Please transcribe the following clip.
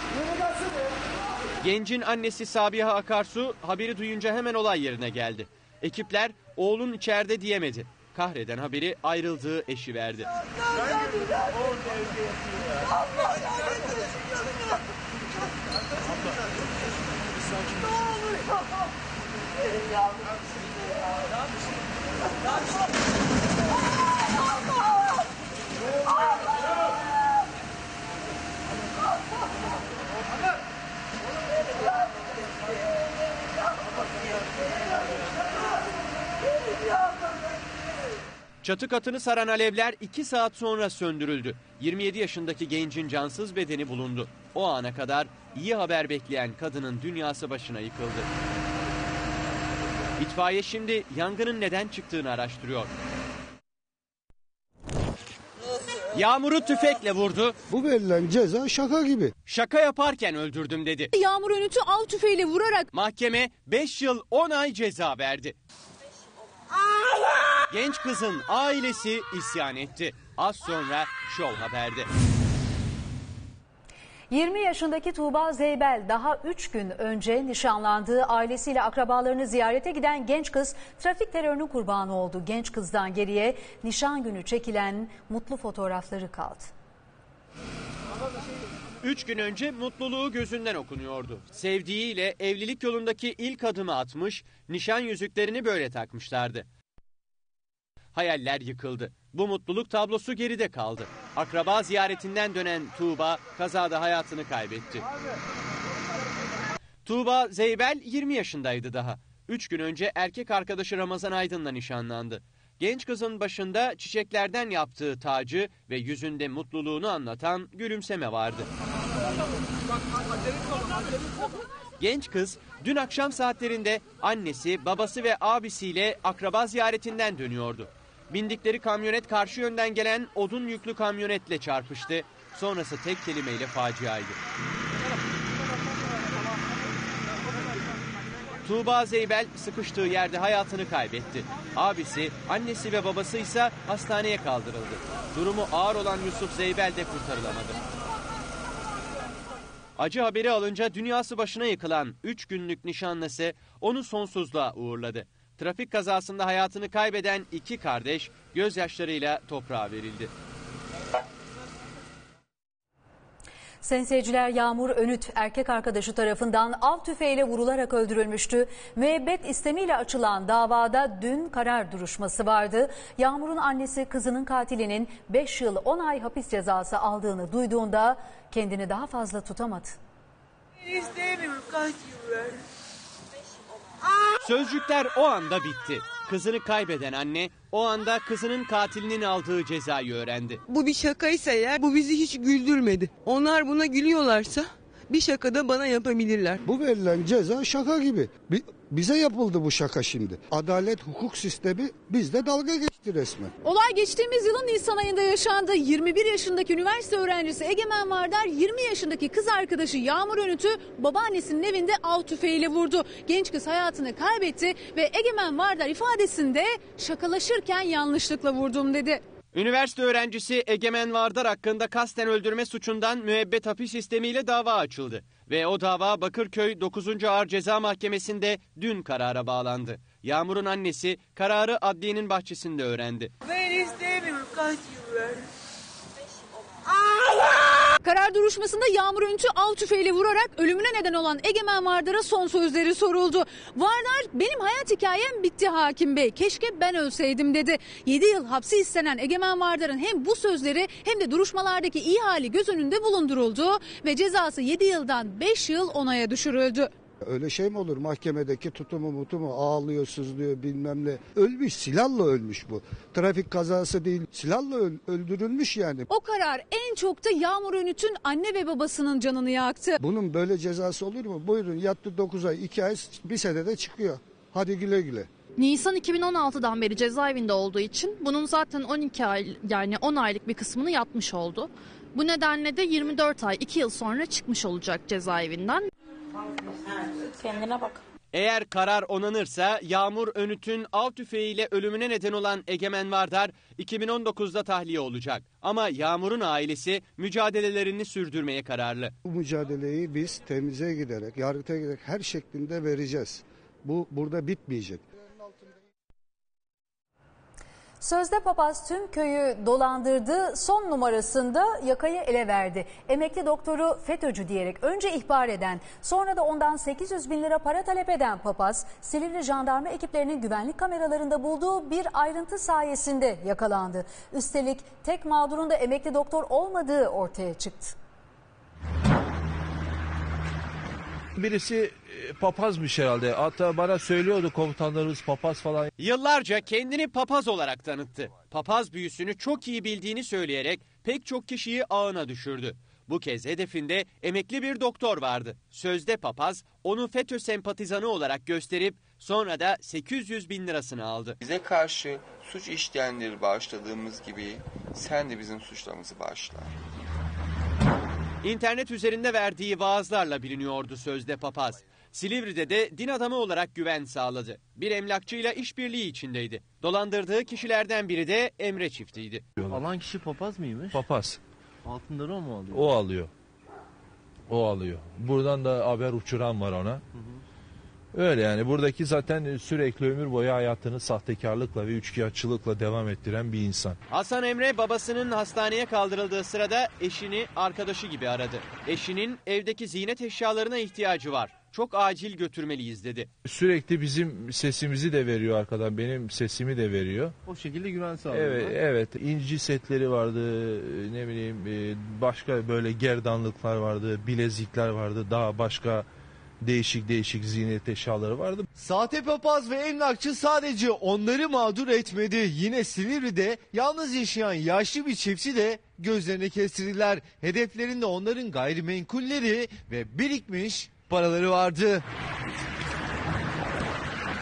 Gencin annesi Sabiha Akarsu haberi duyunca hemen olay yerine geldi. Ekipler oğlun içeride diyemedi. Kahreden haberi ayrıldığı eşi verdi. Çatı katını saran alevler 2 saat sonra söndürüldü. 27 yaşındaki gencin cansız bedeni bulundu. O ana kadar iyi haber bekleyen kadının dünyası başına yıkıldı. İtfaiye şimdi yangının neden çıktığını araştırıyor. Yağmuru tüfekle vurdu. Bu verilen ceza şaka gibi. Şaka yaparken öldürdüm dedi. Yağmur Önüt'ü av tüfeğiyle vurarak Mahkeme 5 yıl 10 ay ceza verdi. Genç kızın ailesi isyan etti. Az sonra Şov Haber'de. 20 yaşındaki Tuğba Zeybel daha 3 gün önce nişanlandığı ailesiyle akrabalarını ziyarete giden genç kız trafik terörünün kurbanı oldu. Genç kızdan geriye nişan günü çekilen mutlu fotoğrafları kaldı. Üç gün önce mutluluğu gözünden okunuyordu. Sevdiğiyle evlilik yolundaki ilk adımı atmış, nişan yüzüklerini böyle takmışlardı. Hayaller yıkıldı. Bu mutluluk tablosu geride kaldı. Akraba ziyaretinden dönen Tuğba kazada hayatını kaybetti. Tuğba Zeybel 20 yaşındaydı daha. 3 gün önce erkek arkadaşı Ramazan Aydın'la nişanlandı. Genç kızın başında çiçeklerden yaptığı tacı ve yüzünde mutluluğunu anlatan gülümseme vardı. Genç kız dün akşam saatlerinde annesi, babası ve abisiyle akraba ziyaretinden dönüyordu. Bindikleri kamyonet karşı yönden gelen odun yüklü kamyonetle çarpıştı. Sonrası tek kelimeyle faciaydı. Tuğba Zeybel sıkıştığı yerde hayatını kaybetti. Abisi, annesi ve babası ise hastaneye kaldırıldı. Durumu ağır olan Yusuf Zeybel de kurtarılamadı. Acı haberi alınca dünyası başına yıkılan 3 günlük nişanlısı onu sonsuzluğa uğurladı. Trafik kazasında hayatını kaybeden iki kardeş gözyaşlarıyla toprağa verildi. Sayın seyirciler Yağmur Önüt erkek arkadaşı tarafından av tüfeğiyle vurularak öldürülmüştü. Müebbet istemiyle açılan davada dün karar duruşması vardı. Yağmur'un annesi kızının katilinin 5 yıl 10 ay hapis cezası aldığını duyduğunda kendini daha fazla tutamadı. İstemiyorum kaç yıl. Sözcükler o anda bitti. Kızını kaybeden anne o anda kızının katilinin aldığı cezayı öğrendi. Bu bir şakaysa eğer bu bizi hiç güldürmedi. Onlar buna gülüyorlarsa bir şaka da bana yapabilirler. Bu verilen ceza şaka gibi. Bi- bize yapıldı bu şaka şimdi. Adalet hukuk sistemi bizde dalga geçti resmen. Olay geçtiğimiz yılın Nisan ayında yaşandı. 21 yaşındaki üniversite öğrencisi Egemen Vardar 20 yaşındaki kız arkadaşı Yağmur Önüt'ü babaannesinin evinde av tüfeğiyle vurdu. Genç kız hayatını kaybetti ve Egemen Vardar ifadesinde şakalaşırken yanlışlıkla vurdum dedi. Üniversite öğrencisi Egemen Vardar hakkında kasten öldürme suçundan müebbet hapis sistemiyle dava açıldı. Ve o dava Bakırköy 9. Ağır Ceza Mahkemesi'nde dün karara bağlandı. Yağmur'un annesi kararı adliyenin bahçesinde öğrendi. Ben istemiyorum kaç yıl verdim. Karar duruşmasında Yağmur Öntü av tüfeğiyle vurarak ölümüne neden olan Egemen Vardar'a son sözleri soruldu. Vardar benim hayat hikayem bitti hakim bey keşke ben ölseydim dedi. 7 yıl hapsi istenen Egemen Vardar'ın hem bu sözleri hem de duruşmalardaki iyi hali göz önünde bulunduruldu ve cezası 7 yıldan 5 yıl onaya düşürüldü. Öyle şey mi olur mahkemedeki tutumu mutumu ağlıyor sızlıyor bilmem ne. Ölmüş silahla ölmüş bu. Trafik kazası değil silahla öl- öldürülmüş yani. O karar en çok da Yağmur Önüt'ün anne ve babasının canını yaktı. Bunun böyle cezası olur mu? Buyurun yattı 9 ay 2 ay bir senede çıkıyor. Hadi güle güle. Nisan 2016'dan beri cezaevinde olduğu için bunun zaten 12 ay yani 10 aylık bir kısmını yatmış oldu. Bu nedenle de 24 ay 2 yıl sonra çıkmış olacak cezaevinden. Kendine bak. Eğer karar onanırsa Yağmur Önüt'ün av tüfeğiyle ölümüne neden olan Egemen Vardar 2019'da tahliye olacak. Ama Yağmur'un ailesi mücadelelerini sürdürmeye kararlı. Bu mücadeleyi biz temize giderek, yargıta giderek her şeklinde vereceğiz. Bu burada bitmeyecek. Sözde papaz tüm köyü dolandırdı. Son numarasında yakayı ele verdi. Emekli doktoru FETÖ'cü diyerek önce ihbar eden sonra da ondan 800 bin lira para talep eden papaz Silivri jandarma ekiplerinin güvenlik kameralarında bulduğu bir ayrıntı sayesinde yakalandı. Üstelik tek mağdurun da emekli doktor olmadığı ortaya çıktı. Birisi e, papazmış herhalde. Hatta bana söylüyordu komutanlarımız papaz falan. Yıllarca kendini papaz olarak tanıttı. Papaz büyüsünü çok iyi bildiğini söyleyerek pek çok kişiyi ağına düşürdü. Bu kez hedefinde emekli bir doktor vardı. Sözde papaz onu FETÖ sempatizanı olarak gösterip sonra da 800 bin lirasını aldı. Bize karşı suç işleyenleri bağışladığımız gibi sen de bizim suçlarımızı bağışla. İnternet üzerinde verdiği vaazlarla biliniyordu sözde papaz. Silivri'de de din adamı olarak güven sağladı. Bir emlakçıyla işbirliği içindeydi. Dolandırdığı kişilerden biri de Emre çiftiydi. Alan kişi papaz mıymış? Papaz. Altınları o mu alıyor? O alıyor. O alıyor. Buradan da haber uçuran var ona. Öyle yani buradaki zaten sürekli ömür boyu hayatını sahtekarlıkla ve üçkağıtçılıkla devam ettiren bir insan. Hasan Emre babasının hastaneye kaldırıldığı sırada eşini arkadaşı gibi aradı. Eşinin evdeki ziynet eşyalarına ihtiyacı var. Çok acil götürmeliyiz dedi. Sürekli bizim sesimizi de veriyor arkadan. Benim sesimi de veriyor. O şekilde güven sağlıyor. Evet, evet. İnci setleri vardı. Ne bileyim e, başka böyle gerdanlıklar vardı. Bilezikler vardı. Daha başka değişik değişik ziynet eşyaları vardı. Sahte papaz ve emlakçı sadece onları mağdur etmedi. Yine Silivri'de yalnız yaşayan yaşlı bir çiftçi de gözlerine kestirdiler. Hedeflerinde onların gayrimenkulleri ve birikmiş paraları vardı.